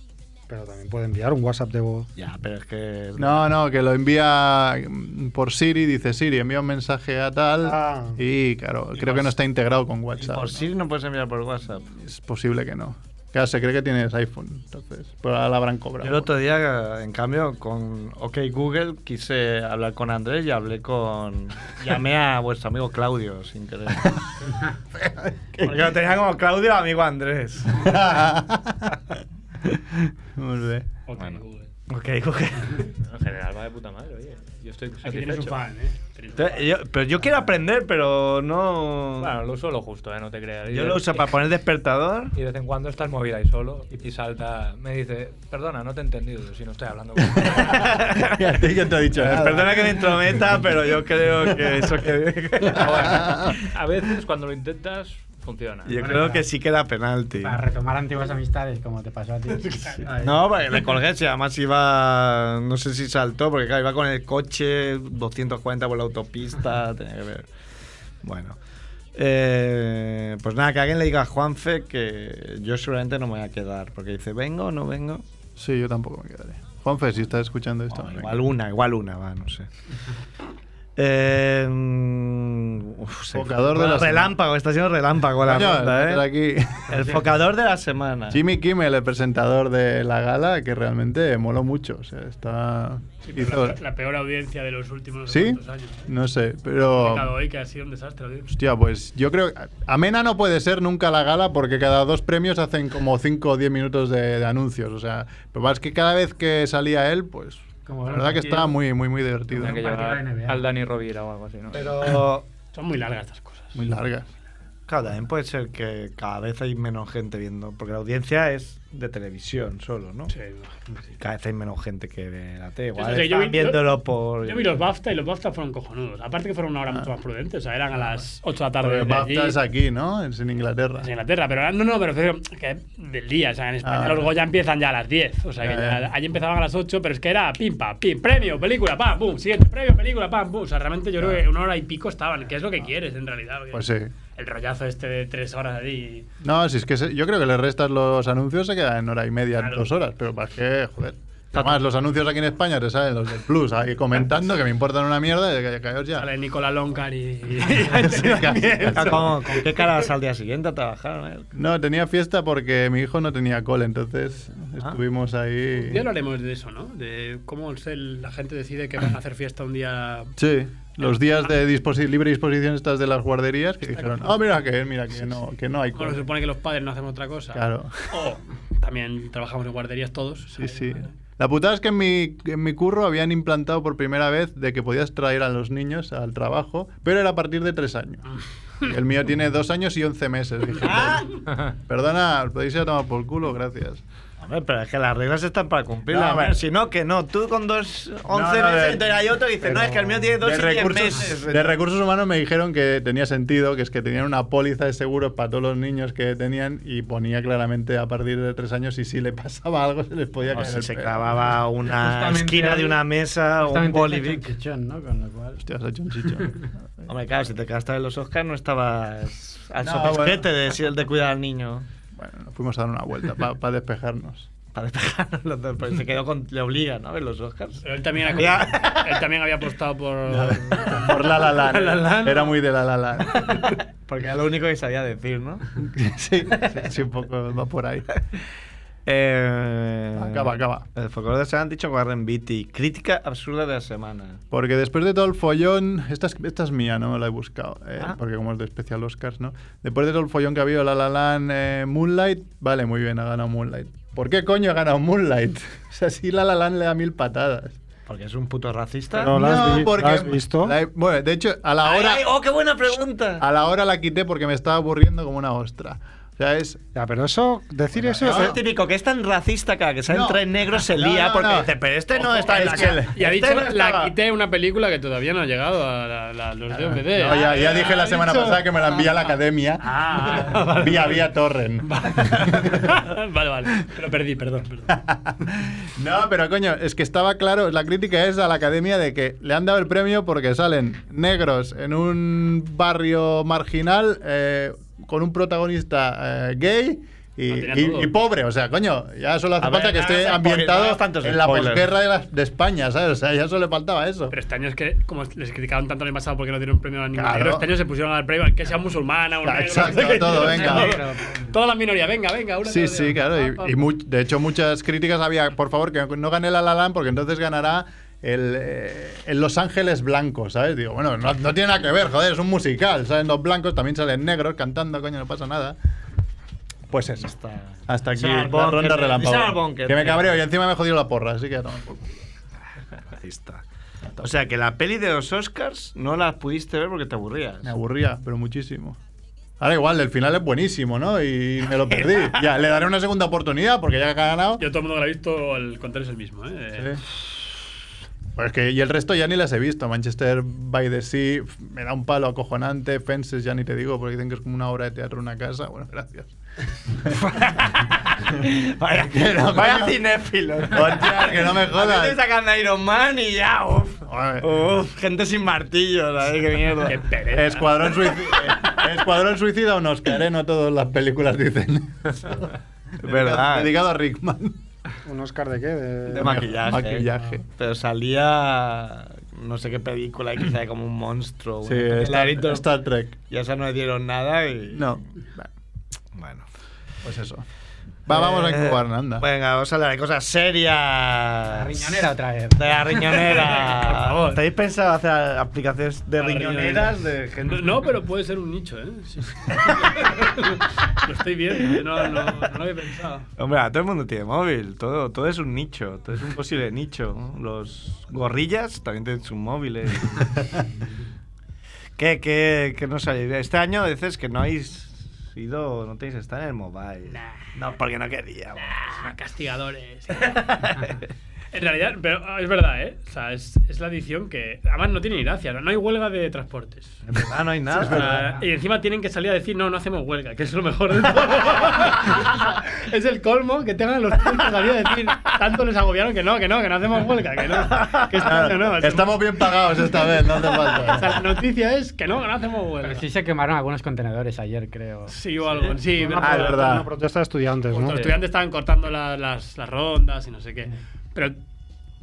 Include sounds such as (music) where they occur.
Pero también puede enviar un WhatsApp de voz. Ya, pero es que... No, no, que lo envía mm, por Siri, dice Siri, envía un mensaje a tal Ah. y claro, creo que no está integrado con WhatsApp. Por Siri no puedes enviar por WhatsApp. Es posible que no. Claro, se cree que tienes iPhone, entonces, pero ahora la habrán Yo cobrado. el otro día, en cambio, con OK Google quise hablar con Andrés y hablé con... (laughs) Llamé a vuestro amigo Claudio, sin (laughs) querer. Porque lo tenía como Claudio, amigo Andrés. (laughs) Muy bien. Ok, Bueno. Google. OK Google. En general va de puta madre, oye. Yo estoy Aquí tienes un satisfecho. fan, ¿eh? Tienes un Te- fan. yo- pero yo quiero aprender, pero no... Bueno, lo uso lo justo, ¿eh? No te creas. Y yo de- lo uso para poner despertador. Y de vez en cuando estás movida ahí solo y salta. Me dice, perdona, no te he entendido si no estoy hablando con. (laughs) Y a ti que te he dicho nada. eh, Perdona que me intrometa, pero yo creo que eso que... Pero bueno, a veces cuando lo intentas, funciona. yo creo que sí queda penalti. Ah, Para retomar antiguas amistades, como te pasó a (laughs) ti. Ay. No, porque le colgué, si además iba, no sé si saltó, porque claro, iba con el coche 240 por la autopista, tenía que ver. Bueno. Eh, pues nada, que alguien le diga a Juanfe que yo seguramente no me voy a quedar, porque dice, vengo o no vengo. Sí, yo tampoco me quedaré. Juanfe, si estás escuchando esto. Bueno, venga. igual una, igual una, va, no sé. Eh, mm, uf, se- Focador de la relámpago, está siendo relámpago la Coño, ronda, estar ¿eh? aquí. El focador de la semana. Jimmy Kimmel, el presentador de la gala, que realmente moló mucho. O sea, está. Sí, pero Hizo, la, la peor audiencia de los últimos ¿Sí? cuantos años. ¿eh? No sé, Me cago pero. hoy que ha sido un desastre, tío. Hostia, pues yo creo. Amena no puede ser nunca la gala porque cada dos premios hacen como 5 o 10 minutos de, de anuncios. O sea, pero más que cada vez que salía él, pues. Como La verdad que partido. estaba muy, muy, muy divertido. Tenía que partido llevar de NBA. al Dani Rovira o algo así, ¿no? Pero, (clears throat) Son muy largas estas cosas. Muy larga. claro, también puede ser que cada vez hay menos gente viendo, porque la audiencia es de televisión solo, ¿no? Sí, me imagino, sí. Cada vez hay menos gente que ve la tele. Igual o sea, yo están vi- yo- viéndolo por... Yo vi los BAFTA y los BAFTA fueron cojonudos. Aparte que fueron una hora Ah. mucho más prudente. O sea, eran a las 8 de la tarde. Porque de Ah, BAFTA allí. es aquí, ¿no? Es en Inglaterra. en Inglaterra, pero ahora- no, no, pero refiero que del día, o sea, en España Ah. los Goya empiezan ya a las 10, o sea, que Ya, ya- ya. allí empezaban a las 8, pero es que era pim, pam, pim, premio, película, pam, boom, siguiente premio, película, pam, boom, o sea, realmente yo creo que una hora y pico estaban, que es lo que quieres en realidad, porque Ah. Pues sí. el rollazo este de tres horas allí, No, si es que se- yo creo que le restas los anuncios, se queda en hora y media, Claro. dos horas, pero ¿para qué? Joder. Además, los anuncios aquí en España te salen los del Plus, ahí comentando que me importan una mierda y que caos ya. sale Nicola Loncar y... Sí, casi, casi. (laughs) ¿Con, con qué cara vas al día siguiente a trabajar? eh? No, tenía fiesta porque mi hijo no tenía cole, entonces estuvimos ahí. ya hablaremos de eso, Ah. ¿no? De cómo es el- la gente decide que van a hacer fiesta un día... Sí, los días de disposi- libre disposición estas de las guarderías que dijeron, ah, mira que mira que no, que no hay Bueno, se cole. supone que los padres no hacemos otra cosa. Claro. O también trabajamos en guarderías todos. Sí, ¿sabes? sí. La putada es que en mi, en mi curro habían implantado por primera vez de que podías traer a los niños al trabajo, pero era a partir de tres años. Ah. Y El mío tiene dos años y once meses. Dije, Perdona, os podéis ir a tomar por culo, gracias. Hombre, pero es que las reglas están para cumplirlas. No, hombre, hombre. si no, que no. Tú con dos, once No, no, meses, de- y hay otro que dice, no, es que el mío tiene dos de y diez meses. recursos, de recursos humanos me dijeron que tenía sentido, que es que tenían una póliza de seguros para todos los niños que tenían y ponía claramente a partir de tres años y si le pasaba algo se les podía O caer si el se pelo. clavaba una Justamente esquina de ahí- una mesa o un Justamente está hecho bolivic. chichón, ¿no? Con lo cual. Hostia, se ha hecho un chichón. Hombre, claro, si te quedaste en los Oscars no estabas al No, sopesquete bueno. de si el de cuidar al (laughs) niño. bueno, nos fuimos a dar una vuelta para despejarnos. (laughs) Para despejarnos los dos, porque se quedó con... Le obligan a ver los Oscars. Pero él también, era- Ya. él también había apostado por. (laughs) Por la la la. (laughs) La La Land. Era muy de la la la. (laughs) Porque era lo único que sabía decir, (laughs) ¿no? sí, sí, sí, un poco va por ahí. Eh, Acaba, acaba. El folclore de se han dicho Warren Beatty. Crítica absurda de la semana. Porque después de todo el follón, esta es, esta es mía, no la he buscado, eh, Ah. porque como es de especial Oscars, ¿no? Después de todo el follón que ha habido La La Land, eh, Moonlight, vale, muy bien, ha ganado Moonlight. ¿Por qué coño ha ganado Moonlight? (laughs) O sea, si La La Land le da mil patadas. Porque es un puto racista. Pero la- has vi- la has visto? la he- bueno, de hecho, a la Ay, hora ay, ¡Oh, qué buena pregunta! a la hora la quité porque me estaba aburriendo como una ostra. O sea, es Ya, pero eso, decir eso. Eso es el eh, típico, que es tan racista que, a que salen No. tres negros se No, lía no, porque no. dice, pero este no Ojo, está en es la que ca- le- Y ha este dicho, no la estaba". quité una película que todavía no ha llegado a la- la- los DVD. No, ya, ya dije la ha semana dicho- pasada que me la envía a la academia. (laughs) Ah. vía, vía Torren. (laughs) vale, vale. Te lo perdí, perdón. perdón. no, pero coño, es que estaba claro, la crítica es a la academia de que le han dado el premio porque salen negros en un barrio marginal eh, con un protagonista eh, gay. Y, Lo tenía y- todo. y pobre, o sea, coño, ya solo hace A falta ver, que no esté Ah, hagas spoilers, no ambientado hagas tantos en la spoilers. posguerra de, la- de España, ¿sabes? O sea, ya solo le faltaba eso. Pero este año es que, como les criticaron tanto el año pasado porque no dieron premio a ningún Claro. negro, este año se pusieron al premio que sea musulmana, un Claro, negro, no sé exacto, qué. todo, venga. Toda la minoría, venga, venga. Una Sí, tras sí, otra. claro. Pa, Y, pa, y pa. mu- de hecho, muchas críticas había, por favor, que no gane la La Land porque entonces ganará el, eh, el Los Ángeles Blanco, ¿sabes? Digo, bueno, no, no tiene nada que ver, joder, es un musical. Salen los blancos, también salen negros cantando, coño, no pasa nada. Pues eso. Está- Hasta aquí Sal la al ronda búnker, sal al relámpago. búnker, Que me tío. cabreo y encima me he jodido la porra, así que a tomar por culo. Racista. O sea, que la peli de los Oscars no la pudiste ver porque te aburrías. Me aburría, pero muchísimo. Ahora igual, el final es buenísimo, ¿no? Y me lo perdí. (laughs) Ya, le daré una segunda oportunidad porque ya que ha ganado. Yo todo el mundo que la ha visto, el contrario es el mismo. ¿eh? Pues que, y el resto ya ni las he visto. Manchester by the Sea f- me da un palo acojonante. Fences ya ni te digo, porque dicen que es como una obra de teatro en una casa. Bueno, gracias. (laughs) vaya (laughs) Pero, vaya coño. cinéfilo. Hostia, que no me jodas. A ti te sacan Iron Man y ya, uff. Joder. Uff, gente sin martillo, ¿sabes? Qué mierda. Qué pereza. Escuadrón, Suicida, Escuadrón Suicida un Oscar, ¿eh? No todas las películas dicen. (laughs) Verdad. Dedicado a Rickman. ¿Un Oscar de qué? De, De maquillaje. Maquillaje. Pero salía. No sé qué película, quizá como un monstruo. Sí, una película Star, de Ariton. Star Trek. Y a esa no le dieron nada y. No. Bueno. Pues eso. Va, vamos a Eh, encubar, (laughs) anda. Venga, vamos a hablar de cosas serias. La riñonera otra vez. De la riñonera. Por favor. ¿Tenéis pensado hacer aplicaciones de La riñonera. riñoneras? De (laughs) gente? No, pero puede ser un nicho, ¿eh? Sí. (laughs) Lo estoy viendo, no, no, no lo había pensado. Hombre, todo el mundo tiene móvil, todo, todo es un nicho, todo es un posible nicho. Los gorrillas también tienen sus móviles. ¿Qué, qué, qué no sabéis? Este año dices que no habéis ido, no tenéis que estar en el mobile. Nah. No, porque no queríamos. Ah, Castigadores. (laughs) En realidad, pero ah, es verdad, ¿eh? O sea, es, es la edición que. Además, no tiene ni gracia, ¿no? No hay huelga de transportes. En verdad no hay nada. O sea, y encima tienen que salir a decir, no, no hacemos huelga, que es lo mejor de todo. (laughs) es el colmo que tengan los tíos que salir a decir, tanto les agobiaron que no, que no, que no hacemos huelga, que no. Que esto Claro, no, no, hacemos- estamos bien pagados esta vez, no hace O sea, (laughs) la falta. noticia es que no, que no hacemos huelga. Pero sí se quemaron algunos contenedores ayer, creo. Sí, o algo. Sí, pero- Ah, es verdad. Una protesta (laughs) de estudiantes, Justo, ¿no? Pues los estudiantes estaban cortando la- las, las rondas y no sé qué. Pero